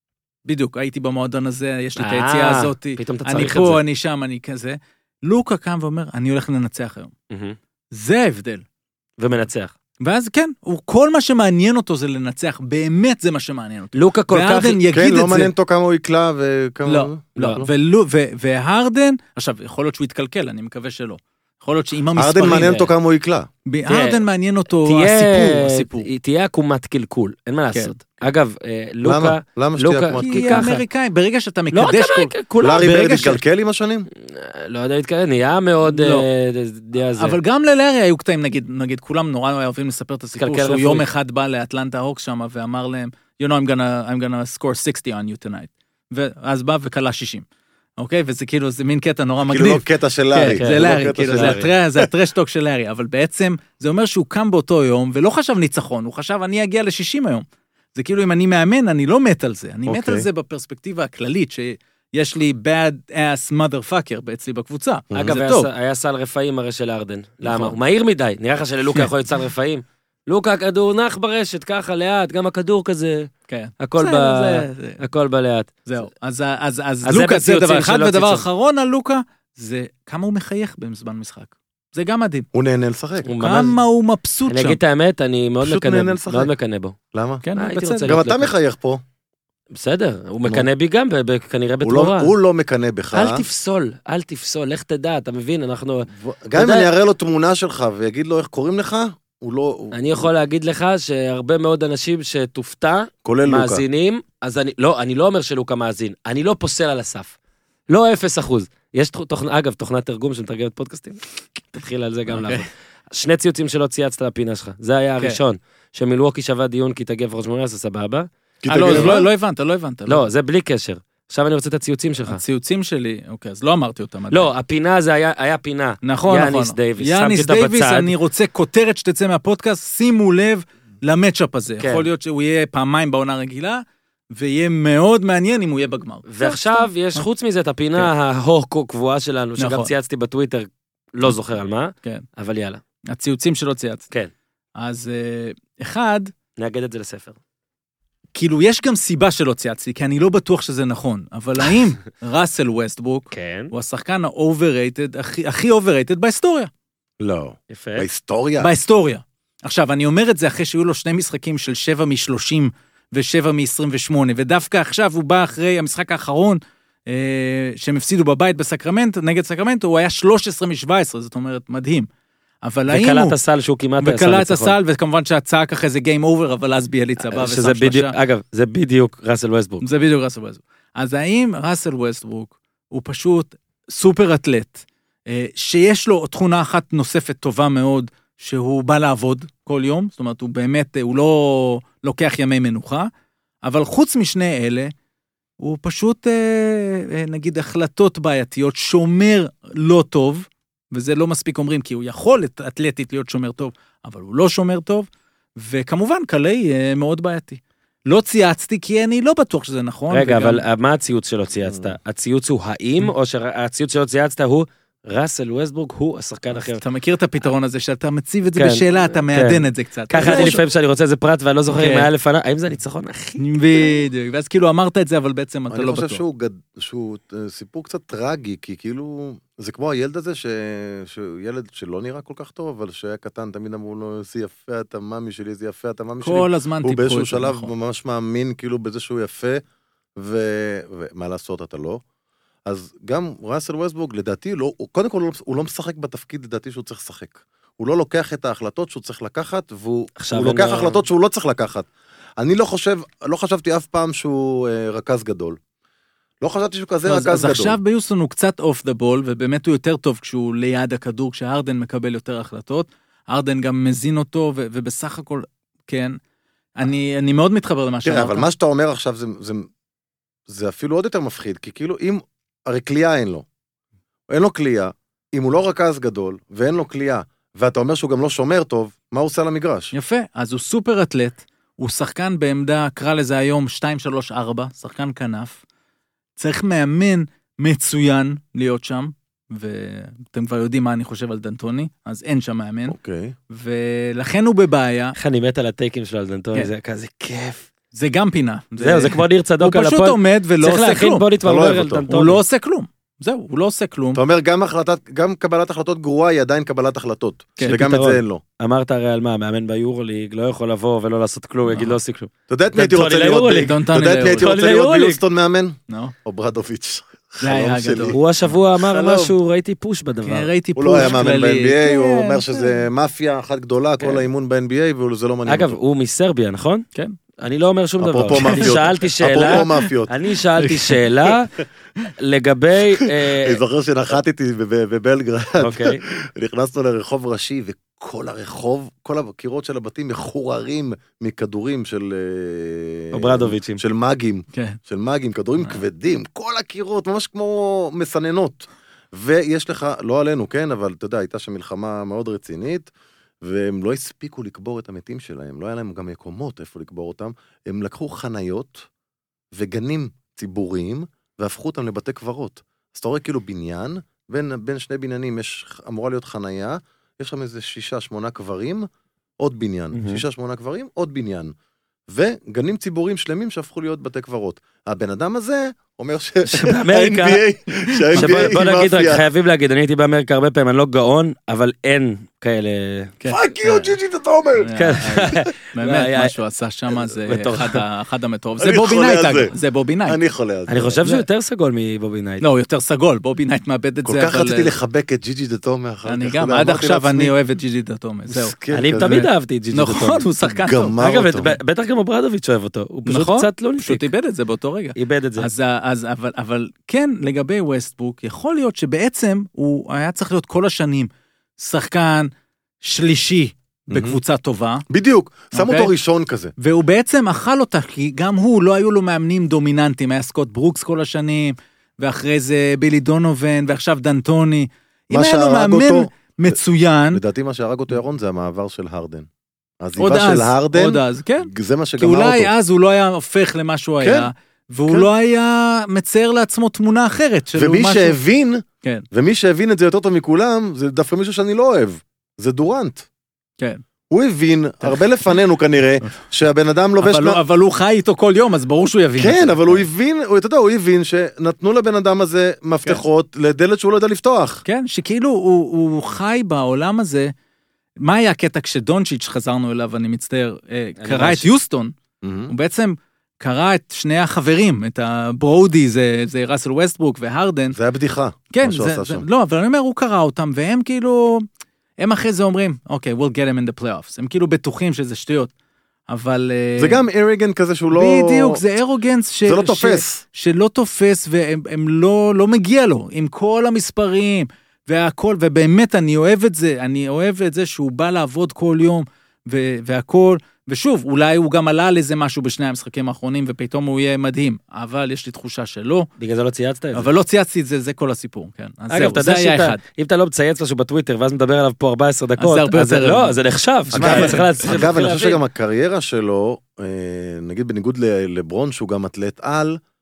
בדיוק, הייתי במועדון הזה, יש לי את היציאה אה, הזאת, פתאום אתה אני צריך את זה. פה, אני שם, אני כזה. לוקה קם ואומר, אני הולך לנצח היום. מהמם. זה ההבדל. ומנצח. ואז כן, הוא, כל מה שמעניין אותו זה לנצח, באמת זה מה שמעניין אותו. לוקה כל כך... והרדן יגיד כן, את לא זה. מעניין אותו כמה הוא יקלע וכמה... לא, לא, לא. ולו- ו- והרדן, עכשיו, יכול להיות שהוא יתקלקל, אני מקווה שלא. יכול להיות שעם המספרים... ארדן מעניין אותו האלה. כמה הוא יקלע. ב- תראה, הרדן מעניין אותו תהיה- הסיפור, הסיפור. תהיה עקומת קלקול, אין מה כן. לעשות. אגב, אה, לוקה... למה? למה שתהיה לוקה- עקומת כי- קלקול? כי ככה. האמריקאים, ברגע שאתה לא רק מקדש כל... אמריקה, כולם. לארי ברגע ברד ש- התקלקל עם השנים? כאילו, לא יודע להתקרב, נהיה מאוד... לא. אה, יודע, זה- אבל גם ללארי היו קטעים, נגיד, נגיד, כולם נורא אוהבים לספר את הסיפור, התקלקל שהוא רפואי. יום אחד בא לאטלנטה הורקס שם ואמר להם, you know, I'm gonna, I'm gonna score 60 on you tonight. ואז בא וכלה 60. אוקיי? וזה כאילו, זה מין קטע נורא כאילו מגניב. לא קטע של כן, לארי. זה לא לארי, קטע כאילו, של זה לארי. הטרא- זה הטרשטוק של לארי, אבל בעצם זה אומר שהוא קם באותו יום ולא חשב ניצחון, הוא חשב אני אגיע ל-60 היום. זה כאילו אם אני מאמן, אני לא מת על זה, אני מת אוקיי. על זה בפרספקטיבה הכללית, שיש לי bad ass motherfucker אצלי בקבוצה. אגב, זה אה, היה טוב. ס- היה סל רפאים הרי של ארדן. למה? נכון. כן. הוא מהיר מדי. נראה לך שללוקה יכול להיות סל רפאים? לוקה, הכדור נח ברשת, ככה, לאט, גם הכדור כזה, כן. הכל בסדר, ב... זה- זה- הכל בלאט. זהו. אז ה- אז- אז אז זה לוקה זה בציוצים דבר אחד, שלא ודבר ציוצים. אחרון על לוקה, זה כמה הוא מחייך בזמן משחק. זה גם מדהים. הוא נהנה לשחק. הוא ממש- כמה הוא מבסוט אני שם. אגיד את האמת, אני מאוד פשוט מקנא, נהנה לשחק. מאוד מקנא בו. למה? כן, אה, הייתי בצדק. רוצה גם להיות אתה לוקה. מחייך פה. בסדר, הוא מקנא בי גם, ב- ב- כנראה הוא לא- בתמורה. הוא לא מקנא בך. אל תפסול, אל תפסול, לך תדע, אתה מבין, אנחנו... גם אם יודע- אני אראה לו תמונה שלך ויגיד לו איך קוראים לך, הוא לא... הוא- אני יכול להגיד לך שהרבה מאוד אנשים שתופתע, כולל לוקה. מאזינים, אז אני, לא, אני לא אומר שלוקה מאזין, אני לא פוסל על הסף. לא אפס אחוז. יש תוכ- תוכנה, אגב, תוכנת תרגום שמתרגמת פודקאסטים, תתחיל על זה גם אוקיי. לעבוד. שני ציוצים שלא צייצת לפינה שלך, זה היה כן. הראשון. שמילווקי שווה דיון כי תגיע ראש מונס, סבבה. כי אה, לא, תגיד, אז "מה?" לא לא הבנת, לא הבנת. לא, זה בלי קשר. עכשיו אני רוצה את הציוצים שלך. הציוצים שלי, אוקיי, אז לא אמרתי אותם. עדיין. לא, הפינה זה היה, היה פינה. נכון, נכון. יאניס דייוויס, שמתי יאניס אותה דייוויס, בצד. אני רוצה כותרת שתצא מהפודקאסט, שימו לב למצ'אפ הזה. כן. יכול להיות שהוא יהיה פעמיים בעונה רגילה, ויהיה מאוד מעניין אם הוא יהיה בגמר. ועכשיו יש חוץ מזה את הפינה ההוקו קבועה שלנו, שגם כן. נכון. צייצתי בטוויטר, לא זוכר על מה, כן. אבל יאללה, הציוצים שלא צייצת. כן. אז אה, אחד, נאגד את זה לספר. כאילו יש גם סיבה שלא צייצתי, כי אני לא בטוח שזה נכון, אבל האם ראסל ווסטברוק כן. הוא השחקן האובררייטד, הכי- הכי אובררייטד בהיסטוריה? לא. יפה. אה? בהיסטוריה? בהיסטוריה. עכשיו, אני אומר את זה אחרי שהיו לו שני משחקים של 7 מ-30 ו-7 מ-28, ודווקא עכשיו הוא בא אחרי המשחק האחרון אה, שהם הפסידו בבית בסקרמנט, נגד סקרמנטו, הוא היה 13 מ-17, זאת אומרת, מדהים. אבל האם וקלע הוא... את הסל שהוא כמעט היה סל וקלע את ניצחון. אה, הסל, וכמובן שהצעק אחרי זה Game Over, אבל אז ביאליצה בא ושם שזה שלושה. בדיוק, אגב, זה בדיוק ראסל ווסטבורג. זה בדיוק ראסל ווסטברוק. אז האם ראסל ווסטברוק הוא פשוט סופר אתלט, אה, שיש לו תכונה אחת נוספת טובה מאוד, שהוא בא לעבוד כל יום, זאת אומרת, הוא באמת, אה, הוא לא לוקח ימי מנוחה, אבל חוץ משני אלה, הוא פשוט, אה, אה, נגיד, החלטות בעייתיות, שומר לא טוב, וזה לא מספיק אומרים, כי הוא יכול את- אתלטית להיות שומר טוב, אבל הוא לא שומר טוב, וכמובן, קלעי אה, מאוד בעייתי. לא צייצתי, כי אני לא בטוח שזה נכון. רגע, וגם- אה. אבל אה, מה הציוץ שלא צייצת? הציוץ הוא האם, או שהציוץ שלא צייצת הוא ראסל ווסטבורג הוא השחקן הכי... אתה מכיר את הפתרון הזה, שאתה מציב את זה כן, בשאלה, אתה מעדן את זה קצת. לא, ככה אני זה- לפעמים שאני רוצה איזה פרט ואני לא זוכר אם כן. היה לפניו, האם זה הניצחון הכי... בדיוק, ואז כאילו אמרת את זה, אבל בעצם אתה אני לא חושב בטוח. שהוא, גד... שהוא אה, סיפור קצת טרגי, כי כאילו, זה כמו הילד הזה, ש... שהוא ילד שלא נראה כל כך טוב, אבל שהיה קטן, תמיד אמרו לו, איזה יפה אתה מאמי שלי, איזה יפה אתה מאמי שלי. כל הזמן הוא טיפחו את זה, באיזשהו שלב נכון. ממש מאמין כאילו בזה שהוא יפה, ו- ומה לעשות, אתה לא. אז גם ראסל ווסטבורג, לדעתי, לא, הוא- קודם כל הוא לא- הוא לא משחק בתפקיד, לדעתי, שהוא צריך לשחק. הוא לא לוקח את ההחלטות שהוא צריך לקחת, והוא עכשיו הוא אין לוקח לו- החלטות שהוא לא צריך לקחת. אני לא חושב, לא חשבתי אף פעם שהוא אה, רכז גדול. לא חשבתי שהוא כזה אז, רכז אז גדול. עכשיו ביוסטון הוא קצת אוף דה בול, ובאמת הוא יותר טוב כשהוא ליד הכדור, כשהרדן מקבל יותר החלטות. הרדן גם מזין אותו, ו- ובסך הכל, כן. אני, אני מאוד מתחבר למה שאמרת. תראה, אבל מה שאתה אומר עכשיו זה, זה, זה אפילו עוד יותר מפחיד, כי כאילו אם, הרי כליאה אין לו. אין לו כליאה, אם הוא לא רכז גדול ואין לו כליאה, ואתה אומר שהוא גם לא שומר טוב, מה הוא עושה על המגרש? יפה, אז הוא סופר אתלט, הוא שחקן בעמדה, קרא לזה היום 2-3-4, שחקן כנף. צריך מאמן מצוין להיות שם, ואתם כבר יודעים מה אני חושב על דנטוני, אז אין שם מאמן, אוקיי. ולכן הוא בבעיה, איך אני מת על הטייקים שלו על דנטוני, כן. זה כזה כיף. זה גם פינה. זהו, זה כמו ניר הוא צדוק על פשוט הפוד. עומד ולא צריך עושה להכין כלום. בודי אתה לא אוהב טווארבר על אותו. הוא דנטוני. הוא לא עושה כלום. זהו, הוא לא עושה כלום. אתה אומר גם החלטת, גם קבלת החלטות גרועה היא עדיין קבלת החלטות. כן. וגם את פתרון. זה אין לו. אמרת הרי על מה, מאמן ביורוליג, לא יכול לבוא ולא לעשות כלום, אה, יגיד לא עושה כלום. אתה יודע את מי הייתי דנטוני רוצה לראות? ליורוליג. ב- אתה דונטני יודע את מי הייתי ליורוליג. רוצה לראות ליורוליג. ביוסטון מאמן? נו. אוברדוביץ'. לא, זה היה חלום שלי. הגדול. הוא השבוע אמר חלום. משהו, ראיתי פוש כן, בדבר. ראיתי הוא לא פוש היה מאמן כללי. ב-NBA, כן, הוא אומר כן. שזה מאפיה אחת גדולה, כל האימון ב-NBA, וזה לא מעניין כן. אגב, אותו. הוא מסרביה, נכון? כן. אני לא אומר שום דבר. אפרופו אני מאפיות. שאלתי שאלה, אפרופו מאפיות. אני שאלתי שאלה לגבי... אה, אני זוכר שנחתתי בב- בבלגרד, אוקיי. נכנסנו לרחוב ראשי, וכל הרחוב, כל הקירות של הבתים מחוררים מכדורים של... אה, אוברדוביצ'ים. של מאגים, כן. של מאגים, כדורים כבדים, כל הקירות, ממש כמו מסננות. ויש לך, לא עלינו, כן, אבל אתה יודע, הייתה שם מלחמה מאוד רצינית, והם לא הספיקו לקבור את המתים שלהם, לא היה להם גם מקומות איפה לקבור אותם. הם לקחו חניות וגנים ציבוריים, והפכו אותם לבתי קברות. אז אתה רואה כאילו בניין, בין, בין שני בניינים יש, אמורה להיות חנייה, יש שם איזה שישה, שמונה קברים, עוד בניין. מהמם. Mm-hmm. שישה, שמונה קברים, עוד בניין. וגנים ציבוריים שלמים שהפכו להיות בתי קברות. הבן אדם הזה אומר ש... שבאמריקה- שה-NBA שבוא שה-NBA בוא היא נגיד רק, מאפיה. חייבים להגיד, אני הייתי באמריקה הרבה פעמים, אני לא גאון, אבל אין כאלה... כן. פאק יו, ג'יג'י, אתה אומר. כן. באמת, היה- מה שהוא עשה שם זה מטורף. אחד ה- אחד המטורף. לא, אני זה בובי חולה נייט, על זה. אגב, זה בובי נייט. אני חולה על זה. אני חושב שהוא זה- יותר סגול מבובי נייט. לא, הוא יותר סגול, בובי נייט מאבד את כל זה, כך אבל... אה, רציתי לחבק את ג'יג'י דה תומר אחר כך. אני אתה גם, יודע, עד אמרתי עכשיו לעצמי, אני אוהב את ג'יג'י דתומה, זהו. מסכן אני כן, כזה. תמיד אהבתי את ג'יג'י נכון, הוא שחקן טוב. גמר אגב, את- אותו. ב- בטח גם אוברדוביץ' אוהב אותו, הוא פשוט נכון, קצת לא פשוט נפסיק. איבד את זה באותו רגע. איבד כן. את זה. אז, ה- אז אבל, אבל כן, לגבי ווסטבוק, יכול להיות שבעצם הוא היה צריך להיות כל השנים שחקן שלישי בקבוצה טובה, בדיוק, שם אוקיי. אותו ראשון כזה. והוא בעצם אכל אותה, כי גם הוא, לא היו לו מאמנים דומיננטיים, היה סקוט ברוקס כל השנים, ואחרי זה בילי דונובן, ועכשיו דנטוני. מה אם היה לו שהרג מאמן אותו- מצוין, לדעתי מה שהרג אותו ירון זה המעבר של הרדן. כן. עוד העזיבה אז, של הרדן, עוד אז, כן. זה מה כי שגמר אותו. אולי אז הוא לא היה הופך למה שהוא כן, היה, והוא כן. לא היה מצייר לעצמו תמונה אחרת של ומי משהו. שהבין, כן. ומי שהבין את זה יותר טוב מכולם, זה דווקא מישהו שאני לא אוהב, זה דורנט. כן. הוא הבין, הרבה לפנינו כנראה, שהבן אדם לובש... אבל, לא, אבל הוא חי איתו כל יום, אז ברור שהוא יבין. את כן, זה. אבל הוא הבין, הוא- אתה יודע, הוא הבין שנתנו לבן אדם הזה מפתחות לדלת שהוא לא יודע לפתוח. כן, שכאילו הוא, הוא חי בעולם הזה. מה היה הקטע כשדונצ'יץ', חזרנו אליו, אני מצטער, אה, אני קרא את ממש- יוסטון, הוא בעצם קרא את שני החברים, את הברודי, זה, זה ראסל ווסטברוק והרדן. זה היה בדיחה, כן, מה שהוא זה, עשה זה, שם. לא, אבל אני אומר, הוא קרא אותם, והם כאילו, הם אחרי זה אומרים, אוקיי, we'll get him in the playoffs. הם כאילו בטוחים שזה שטויות, אבל... אה, זה גם איריגן כזה שהוא לא... בדיוק, זה ארוגנס ש... זה לא ש- תופס. שלא תופס והם הם לא, לא מגיע לו עם כל המספרים והכל, ובאמת אני אוהב את זה, אני אוהב את זה שהוא בא לעבוד כל יום ו, והכל, ושוב, אולי הוא גם עלה על איזה משהו בשני המשחקים האחרונים ופתאום הוא יהיה מדהים, אבל יש לי תחושה שלא, בגלל זה לא צייצת את זה. אבל לא צייצתי את זה, זה כל הסיפור, כן. אז אגב, זהו, אתה זה יודע היה אחד. שאתה- אם אתה לא מצייץ משהו בטוויטר ואז מדבר עליו פה 14 דקות, הרבה אז זה- יותר- לא, זה נחשב. שמע, אגב, אתה צריך להצליח אגב, אני להבין. חושב שגם הקריירה שלו, אה, נגיד בניגוד ל- לברון, שהוא גם אתלט על,